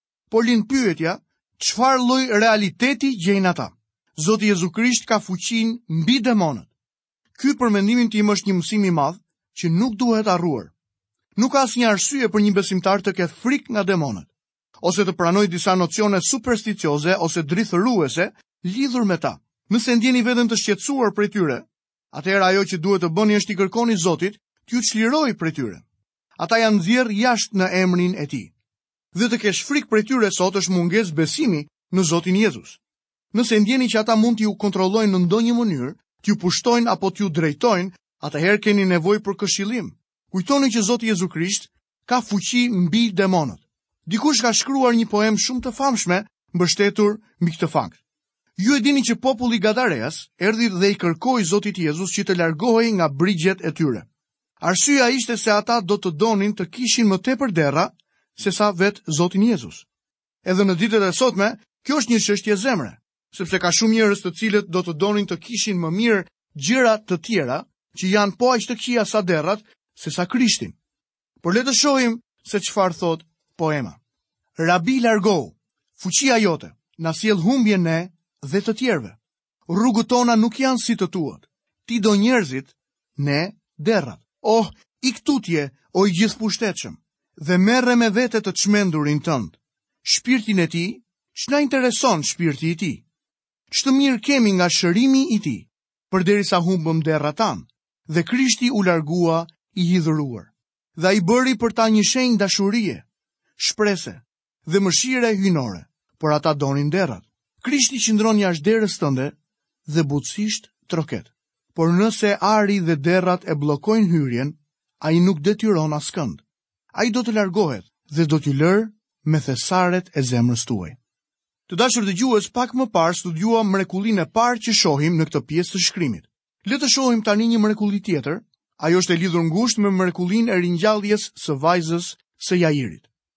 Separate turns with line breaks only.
Po lind pyetja, çfarë lloj realiteti gjejnë ata? Zoti Jezu Krisht ka fuqinë mbi demonët. Ky për mendimin tim është një mësim i madh që nuk duhet harruar. Nuk ka asnjë arsye për një besimtar të ketë frikë nga demonët ose të pranojë disa nocione supersticioze ose drithëruese lidhur me ta. Nëse ndieni veten të shqetësuar prej tyre, atëherë ajo që duhet të bëni është t'i kërkoni Zotit t'ju çlirojë prej tyre. Ata janë nxjerrë jashtë në emrin e Tij. dhe të kesh frikë prej tyre sot është mungesë besimi në Zotin Jezus. Nëse ndieni që ata mund t'ju kontrollojnë në ndonjë mënyrë, t'ju pushtojnë apo t'ju drejtojnë, atëherë keni nevojë për këshillim. Kujtoni që Zoti Jezu Krisht ka fuqi mbi demonët. Dikush ka shkruar një poemë shumë të famshme mbështetur mbi këtë fakt. Ju e dini që populli gadareas erdhi dhe i kërkoi Zotit Jezus që të largohej nga brigjet e tyre. Arsyeja ishte se ata do të donin të kishin më tepër derra sesa vetë Zotin Jezus. Edhe në ditët e sotme, kjo është një çështje zemre, sepse ka shumë njerëz të cilët do të donin të kishin më mirë gjëra të tjera që janë po aq të këqija sa derrat sesa Krishtin. Por le të shohim se çfarë thotë poema. Rabi largohu, fuqia jote na sjell humbje ne dhe të tjerëve. Rrugët tona nuk janë si të tuat. Ti do njerëzit, ne derrat. Oh, ik tutje, o i gjithëpushtetshëm, dhe merre me vete të çmendurin tënd. Shpirtin e tij, ç'na intereson shpirti i tij? Ç'të mirë kemi nga shërimi i tij, përderisa humbëm derrat tanë? Dhe Krishti u largua i hidhëruar, dhe ai bëri për ta një shenjë dashurie, shprese, dhe mëshire hyjnore, por ata donin derrat. Krishti qëndron jashtë derës tënde dhe butësisht troket. Por nëse ari dhe derrat e bllokojnë hyrjen, ai nuk detyron askënd. Ai do të largohet dhe do t'ju lërë me thesaret e zemrës tuaj. Të dashur dëgjues, pak më parë studiuam mrekullinë e parë që shohim në këtë pjesë të shkrimit. Le të shohim tani një mrekulli tjetër, ajo është e lidhur ngushtë me mrekullinë e ringjalljes së vajzës së Jairit.